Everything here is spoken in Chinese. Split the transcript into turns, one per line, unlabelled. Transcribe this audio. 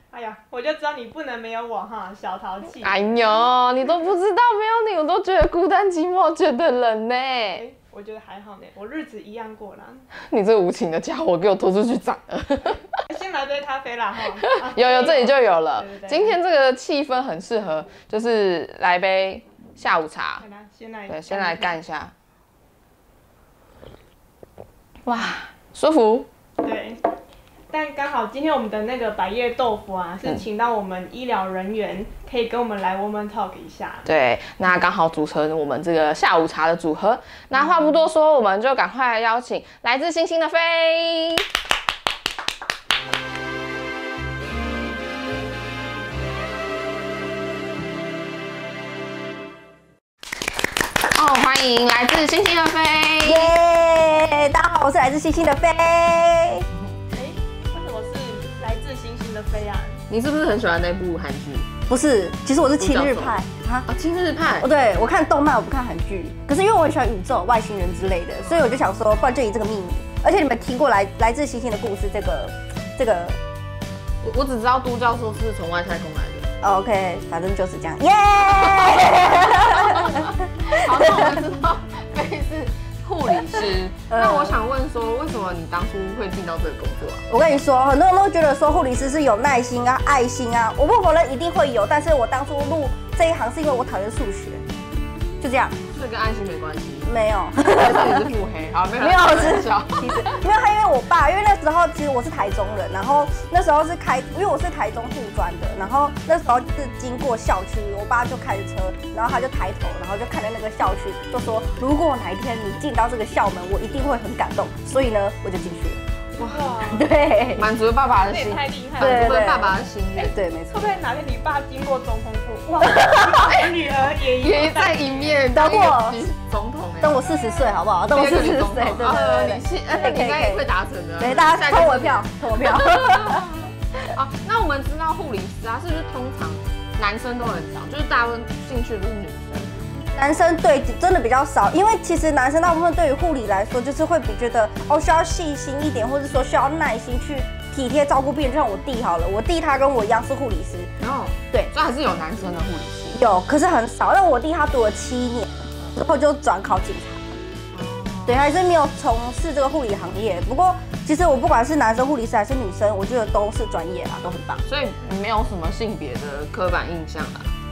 哎呀，我就知道你不能没有我哈，小淘气。
哎呦，你都不知道，没有你我都觉得孤单寂寞，觉得冷呢。
哎我觉得还好呢，我日子一样过啦。
你这无情的家伙，给我拖出去斩了！
先来杯咖啡啦哈。啊
有有，这里就有了
对对。对
今天这个气氛很适合，就是来杯下午茶
好。啦先来，
对，先来干。一下。哇，舒服。
对。但刚好今天我们的那个百叶豆腐啊，
嗯
是请到我们医疗人员，可以跟我们来 woman talk 一下。
对，那刚好组成我们这个下午茶的组合。那话不多说，我们就赶快邀请来自星星的飞。哦，欢迎来自星星的飞。
耶！大家好，我是来自星星的飞。
哎，为什么是来自星星的飞啊？
你是不是很喜欢那部韩剧
不是，其实我是亲日派啊。
啊《青日派
哦，》？对，我看动漫，我不看韩剧。可是因为我很喜欢宇宙、外星人之类的，所以我就想说，不然就以这个命名。而且你们听过来来自星星的故事这个这个
我我只知道都教授是从外太空来的。
哦，OK，反正就是这样。耶！
好，那我们知道飞是护理师。
嗯
那我想问说，为什么你当初会进到这个工作啊？
我跟你说，很多人都觉得说护理师是有耐心啊、爱心啊，我不否认一定会有，但是我当初入这一行是因为我讨厌数学，就这样，
这跟爱心没 关系，
没有。
但是你是腹黑，好没有
没有
开
是
玩笑。
其实没有，他因为我爸，因为那时候其实我是台中人，然后那时候是开，因为我是台中护专的，然后那时候就是经过校区，我爸就开着车，然后他就抬头，然后就看着那个校区，就说如果哪一天你进到这个校门，我一定会很感动，所以呢，我就进去了。
哇，
对，
满足了爸爸的
这也
心，
太厉害
满
了。
足了爸爸的心愿，
对，没
会
错。
不会哪天你爸经过总统府，哇，我 女儿也一
也
样
在一面
等我
当一个总统哎，
等我四十岁好不好？等我
第
四
二个
十
女
岁，
总
对
统
对对
呃
对
你是，
可
哎，
以
你
可以
应该也
可
会
以
达成的。啊
对，大家
下一个
投我票，投我票。
啊，那我们知道护理师啊，是不是通常男生都很少，就是大部分进去都是女生？
男生对真的比较少，因为其实男生大部分对于护理来说，就是会比觉得哦需要细心一点，或者说需要耐心去体贴照顾病人。就像我弟好了，我弟他跟我一样是护理师，
然后
对
所以还是有男生的护理师。
有可是很少。但我弟他读了七年之后就转考警察，对，还是没有从事这个护理行业。不过其实我不管是男生护理师还是女生，我觉得都是专业啦，都很棒。
所以没有什么性别的刻板印象啦。